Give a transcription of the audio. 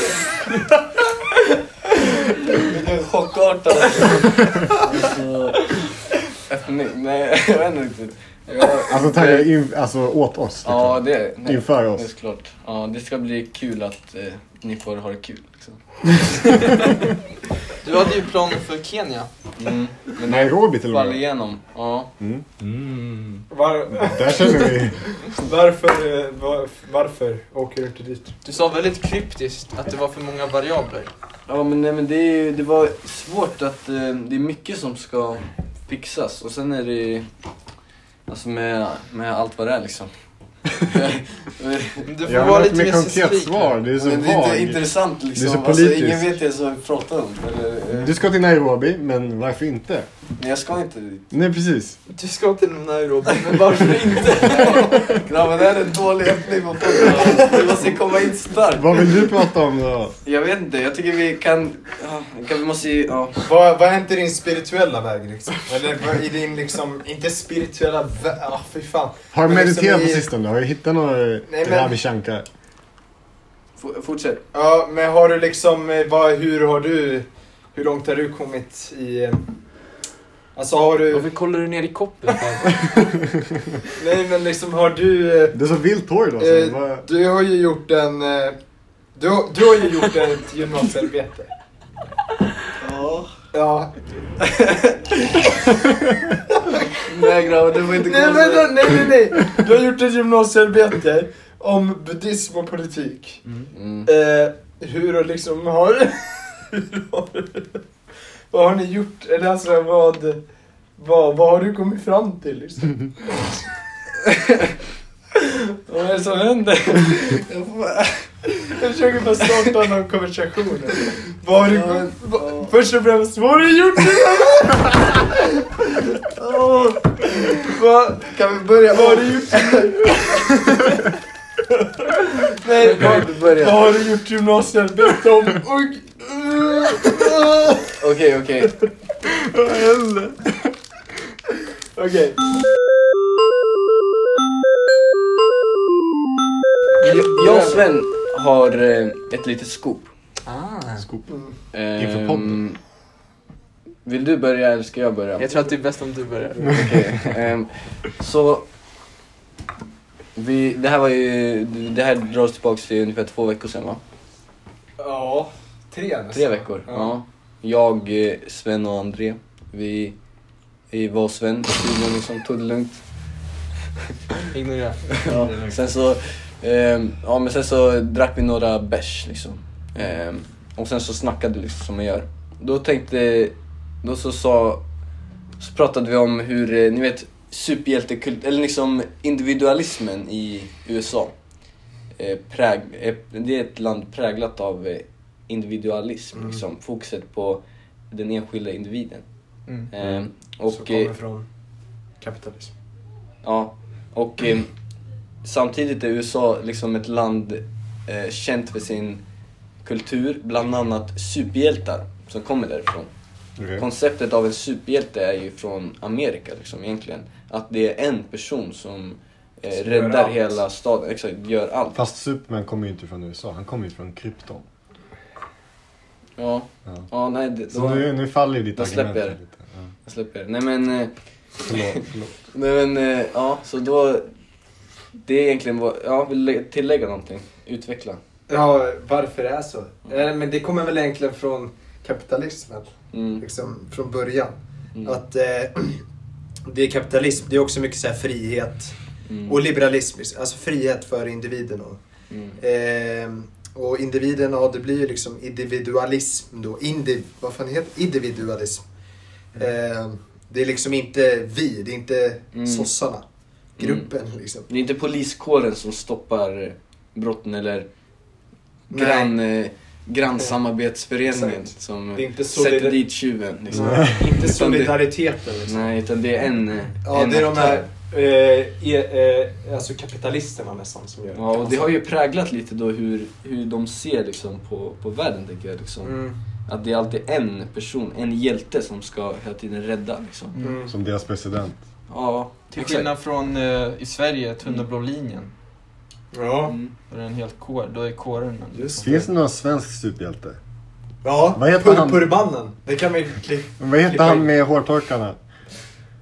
Chockartad. Nej, nej, jag vet inte riktigt. Jag- Alltså taggad in, alltså, åt oss. liksom. Ja, det, nej, Inför det är oss. såklart. Ja, det ska bli kul att eh, ni får ha det kul. Liksom. Du hade ju planer för Kenya. Mm. Men det Nairobi till och faller med. igenom. Ja. Var, Där känner vi... varför, eh, var, varför åker du inte dit? Du sa väldigt kryptiskt att det var för många variabler. Ja men, nej, men det, är, ju- det var svårt att eh, det är mycket som ska fixas och sen är det alltså med, med allt vad det är liksom. Men Du får Jag vara har lite ett mer mer konkret specifik. svar. Det är så Men det är inte vag. intressant liksom. Det är så alltså, politiskt. ingen vet ens vad vi pratar om. Eller, eh, Du ska till Nairobi, men varför inte? Men jag ska inte dit. Nej precis. Du ska till Nairobi, men varför inte? Grabbar det här är en dålig öppning på podden. Vi måste komma in starkt. Vad vill du prata om då? Jag vet inte, jag tycker vi kan, ja, kan vi måste ju, ja. Vad, vad har hänt i din spirituella väg liksom? Eller vad, i din liksom, inte spirituella väg, ah fy fan. Har du Men liksom mediterat på i- sistone? Har du hittat några men- Ravi Shankar? F- fortsätt. Ja, men har du liksom, eh, vad, hur har du, hur långt har du kommit i... eh, Alltså har du, Varför kollar du ner i koppen? nej men liksom har du, eh, Det är så vilt hår idag. Eh, så bara- du har ju gjort en, eh, du, har- du har ju gjort ett gymnasiearbete. Ja. Ja. Nej grabbar, du får inte Nej, komma men, så- nej, nej, nej. Du har gjort ett gymnasiearbete om buddhism och politik. Mm. Eh, hur och liksom har... hur har vad har ni gjort? Eller alltså vad... Vad, vad har du kommit fram till liksom? vad är det som händer? Jag, får, jag försöker bara starta någon konversation. Vad har du... Ja, vad, först och främst, vad har du gjort? Åh, vad, Kan vi börja vad har du gjort? Nej, Kan vi vad, inte börja? vad har du gjort gymnasiearbete om? Och, Okej, okej. Okej. Jag och Sven har eh, ett litet scoop. Ah. Skop. Ehm, Inför podden. Vill du börja eller ska jag börja? Jag tror att det är bäst om du börjar. Okej, ehm, så... Vi, det här var ju, det här dras tillbaks till ungefär två veckor sedan va? Ja, tre nästan. Tre veckor? Ja. Jag, eh, Sven och André, vi, vi var hos Sven i studion liksom, tog det lugnt. Ignorera. Ja. Sen så, ehm, ja men sen så drack vi några bärs liksom. Ehm, och sen så snackade vi liksom som man gör. Då tänkte, då så sa, så pratade vi om hur, eh, ni vet superhjältekult, eller liksom individualismen i USA. Eh, präg, eh, det är ett land präglat av eh, individualism, Mm. liksom, fokuset på den enskilda individen. Mm. Ehm, Som och, eh, kommer från kapitalism. Ja, och eh, samtidigt är USA liksom ett land eh, känt för sin kultur, bland annat superhjältar som kommer därifrån. Okej. Konceptet av en superhjälte är ju från Amerika liksom egentligen. Att det är en person som eh, Som räddar gör allt. hela staden, exakt, gör allt. Fast Superman kommer ju inte från USA, han kommer ju från krypton. Ja, Ja. ja nej, det, Så då, nu, nu faller ju ditt då släpper argument jag det. lite. Ja. jag släpper. Nej men, eh, Förlåt, förlåt. nej men, eh, ja, så då, det är egentligen vad, ja, vill lä- tillägga någonting? Utveckla. Ja, varför det är så? Eh, Men det kommer väl egentligen från kapitalismen, Mm. liksom från början. Mm. Att eh, det är kapitalism, det är också mycket så här frihet Mm. och liberalism, alltså frihet för individen. Och, Mm. Ehm, och individen, ja det blir ju liksom individualism då. Indiv, vad fan heter Individualism. Ehm, det är liksom inte vi, det är inte Mm. sossarna. Gruppen liksom. Det är inte poliskåren som stoppar eh, brotten eller Nej. grann, eh, grannsamarbetsföreningen Exakt. som Det är inte eh, sätter solidar- dit tjuven. Liksom. Inte Utan det, solidariteten liksom. nej, utan det är en eh, Ja, en det är de aktör. här eh, e, eh, alltså kapitalisterna nästan som gör Ja, och det har ju präglat lite då hur, hur de ser liksom, på, på världen, tänker jag. Liksom. Mm. Att det är alltid en person, en hjälte som ska hela tiden rädda. Liksom. Mm. Som deras president. Ja, Till exakt. skillnad från eh, i Sverige, Tunnablå linjen. Ja. Mm. Då är det en hel kår, då är kåren en- Just Finns det någon svensk superhjälte? Ja, Vad heter han? Purpurmannen. Det kan man ju klippa. Vad heter han med hårtorkarna?